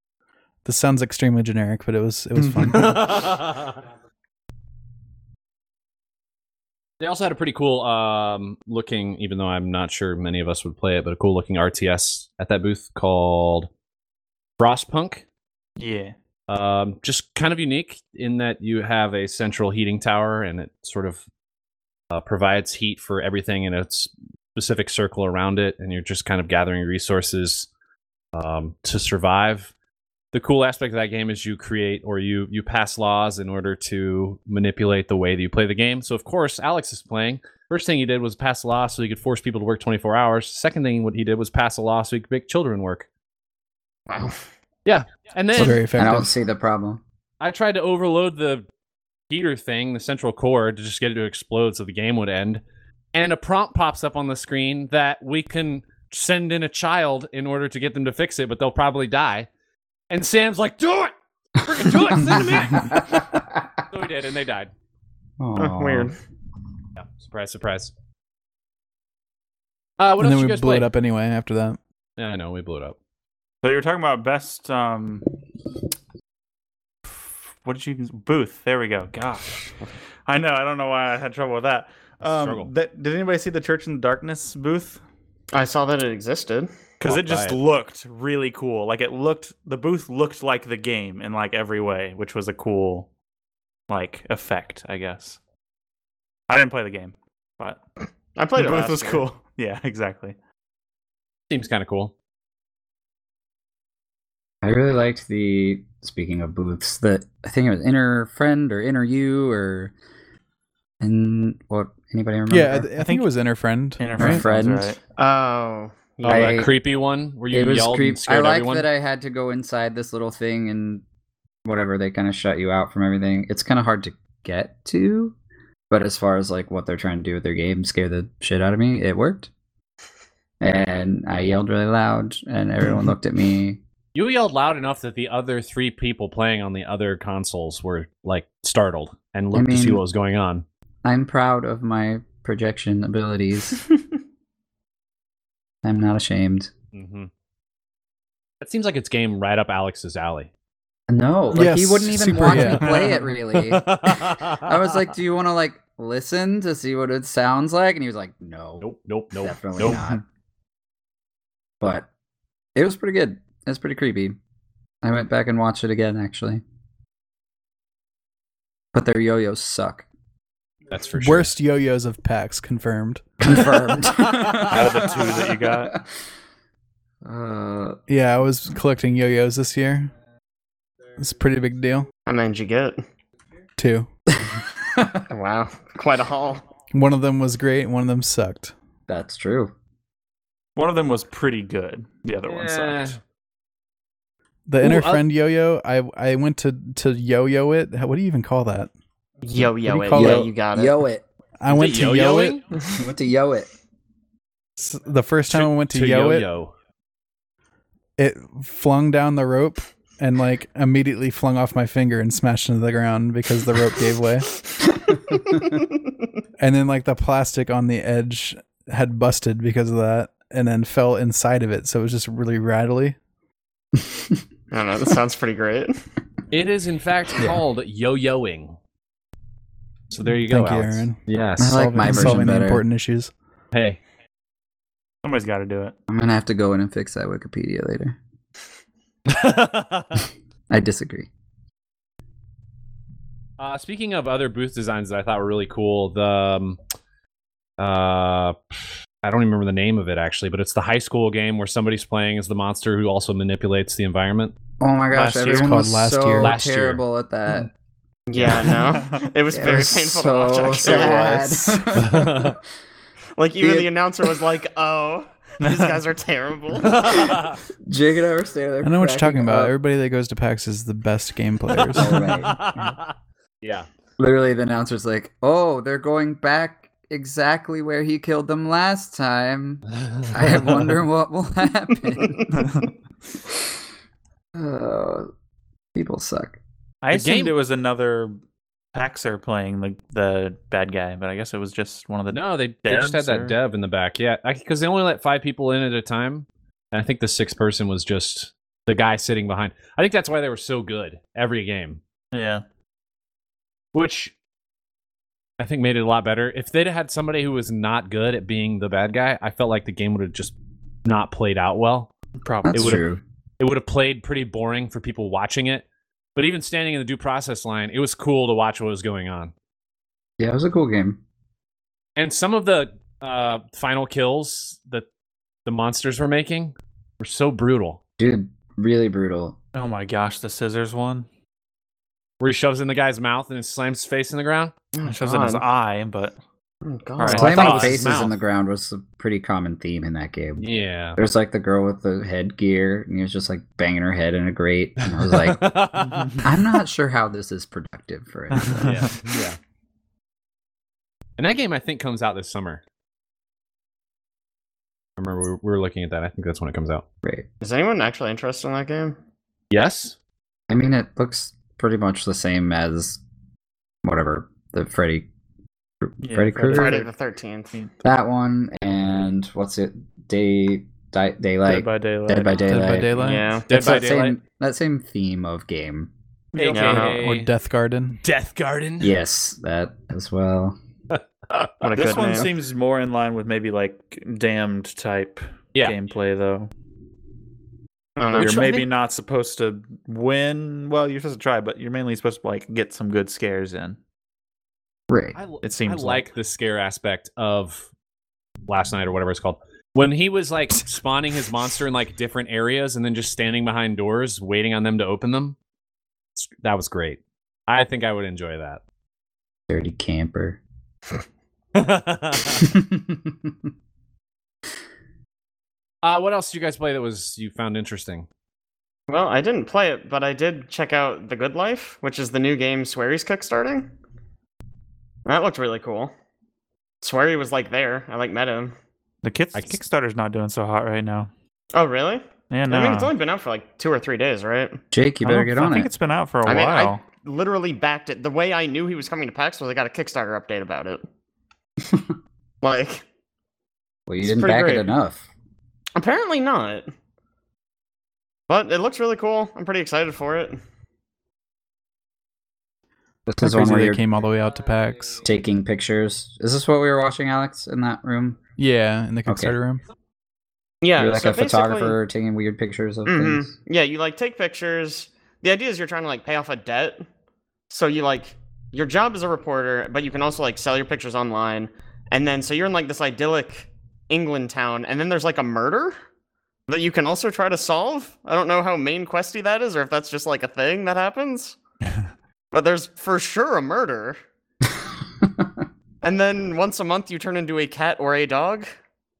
This sounds extremely generic, but it was it was fun. They also had a pretty cool um, looking, even though I'm not sure many of us would play it, but a cool looking RTS at that booth called Frostpunk. Yeah. um, just kind of unique in that you have a central heating tower and it sort of uh, provides heat for everything in a s- specific circle around it and you're just kind of gathering resources um, to survive the cool aspect of that game is you create or you you pass laws in order to manipulate the way that you play the game so of course alex is playing first thing he did was pass a law so he could force people to work 24 hours second thing what he did was pass a law so he could make children work Wow. and It's then I very don't effective. see the problem. I tried to overload the heater thing, the central core, to just get it to explode so the game would end. And a prompt pops up on the screen that we can send in a child in order to get them to fix it, but they'll probably die. And Sam's like, do it! Freaking do it! Send them in! So we did, and they died. Huh, Aw. Weird. Yeah, surprise, surprise. Uh, what else and then you we guys blew played? it up anyway after that. Yeah, I know, we blew it up. So you were talking about best. um What did you booth? There we go. Gosh, I know. I don't know why I had trouble with that. That's a struggle. Um, that did anybody see the Church in the Darkness booth? I saw that it existed. Because it Walked by just it. looked really cool. Like it looked, the booth looked like the game in like every way, which was a cool, like effect, I guess. I didn't play the game, but I played it. the booth last was year. cool. Yeah, exactly. Seems kind of cool. I really liked the speaking of booths that I think it was inner friend or inner you or and what anybody remember? Yeah, I, th- I think, think- it was Inner Friend. Friend. right? Friend. Oh. Oh, yeah. that creepy one where you it was yelled creep. and I scared like everyone. that I had to go inside this little thing and whatever they kind of shut you out from everything. It's kind of hard to get to, but as far as like what they're trying to do with their game, scare the shit out of me. It worked, and I yelled really loud, and everyone looked at me. You yelled loud enough that the other three people playing on the other consoles were like startled and looked to see mean- what was going on. I'm proud of my projection abilities. I'm not ashamed. Mm-hmm. That seems like it's game right up Alex's alley. No, like he Yes, wouldn't even super, watch yeah. me play it. Really, I I was like, "Do you want to like listen to see what it sounds like?" And he was like, "No, nope, nope, nope, definitely nope. not." But it was pretty good. It was pretty creepy. I went back and watched it again, actually. But their yo-yos suck. That's for sure. Worst yo-yos of PAX confirmed. Confirmed. Out of the two that you got? Uh, Yeah, I was collecting yo-yos this year. It's a pretty big deal. How many did you get? Two. Uh, Wow, quite a haul. One of them was great. One of them sucked. that's true. One of them was pretty good. The other one Yeah. sucked. The Ooh, inner I- friend yo-yo. I I went to to yo-yo it. How- What do you even call that? Yo What Oh, do yo you it. call Yeah, it? you got it. Yo it. I went to yo it. I went to yo it. S- The first time I went to, yo it, it flung down the rope and like immediately flung off my finger and smashed into the ground because the rope gave way. And then like the plastic on the edge had busted because of that and then fell inside of it. So it was just really rattly. I don't know. That sounds pretty great. It is in fact Yeah. called yo-yoing. So there you go, Thank you, Alex. Aaron. Yes. I like my version solving better. the important issues. Hey, Somebody's got to do it. I'm gonna have to go in and fix that Wikipedia later. I disagree. Uh, speaking of other booth designs that I thought were really cool, the um, uh, I don't even remember the name of it actually, but it's the high school game where somebody's playing as the monster who also manipulates the environment. Oh my gosh, Last year. everyone Called was last so year. Last year. Mm. terrible at that. Yeah, no. It was It very was painful so to watch. Actually. sad. was. Like even Dude. the announcer was like, "Oh, these guys are terrible." Jake and I were standing there. I know what you're talking cracking about. up. Everybody that goes to PAX is the best game players. Oh, right. Yeah. Literally, the announcer's like, "Oh, they're going back exactly where he killed them last time. I wonder what will happen." Oh, people suck. I The assumed game- it was another Paxer playing the the bad guy, but I guess it was just one of the. No, they, they just had Devs that or- dev in the back. Yeah, because they only let five people in at a time, and I think the sixth person was just the guy sitting behind. I think that's why they were so good every game. Yeah. which I think made it a lot better. If they'd had somebody who was not good at being the bad guy, I felt like the game would have just not played out well. Probably. That's would've- true. It would have played pretty boring for people watching it. But even standing in the due process line, it was cool to watch what was going on. Yeah, it was a cool game. And some of the uh, final kills that the monsters were making were so brutal. Dude, really brutal. Oh my gosh, the scissors one. Where he shoves in the guy's mouth and then slams his face in the ground. Oh, It shows in his God. eye, but Oh, God. All right. I thought it Slamming was his faces mouth. in the ground was a pretty common theme in that game. Yeah. There's like the girl with the headgear, and he was just like banging her head in a grate. And I was like, I'm not sure how this is productive for him. yeah. yeah. And that game I think comes out this summer. I remember we were, we were looking at that. I think that's when it comes out. Great. Is anyone actually interested in that game? Yes. I mean, it looks pretty much the same as whatever the Freddy, Yeah, Freddy Freddy- Krueger, Friday the Thirteenth. that one, and what's it? Day, Di- Dead daylight, by Daylight. Dead by Dead Daylight. by Daylight Yeah. Dead It's by that Daylight. Same, that same theme of game. AKA or Death Garden. Death Garden. Yes, that as well. What a This good one name. seems more in line with maybe like damned type Yeah. gameplay though. I don't know. You're Which I maybe think- not supposed to win. Well, you're supposed to try, but you're mainly supposed to like get some good scares in. Right. I, l- It seems I like, like. the scare aspect of last night or whatever it's called. When he was like spawning his monster in like different areas and then just standing behind doors waiting on them to open them. s- That was great. I think I would enjoy Dirty camper. that. uh, what else did you guys play that was you found interesting? Well, I didn't play it, but I did check out The Good Life, which is the new game Sweary's kickstarting. That looked really cool. Sweary was like there. I like met him. The kids, I s- Kickstarter's not doing so hot right now. Oh, really? Yeah, no. I mean, it's only been out for like two or three days, right? Jake, you I better don't- get I on think it. it's been out for a I mean, I- while. Literally backed it. The way I knew he was coming to PAX was I got a Kickstarter update about it. like, Well, you it's didn't pretty back it great. enough. apparently not. But it looks really cool. I'm pretty excited for it. This It's is one crazy where they you're came all the way out to PAX. taking pictures. Is this what we were watching, Alex, in that room? Yeah, in the Okay. Kickstarter room. Yeah, You're like so a photographer taking weird pictures of Mhm. things. Yeah, you like take pictures. The idea is you're trying to like pay off a debt. So you like your job is a reporter, but you can also like sell your pictures online. And then so you're in like this idyllic England town, and then there's like a murder that you can also try to solve. I don't know how main questy that is, or if that's just like a thing that happens. but there's for sure a murder. And then once a month you turn into a cat or a dog.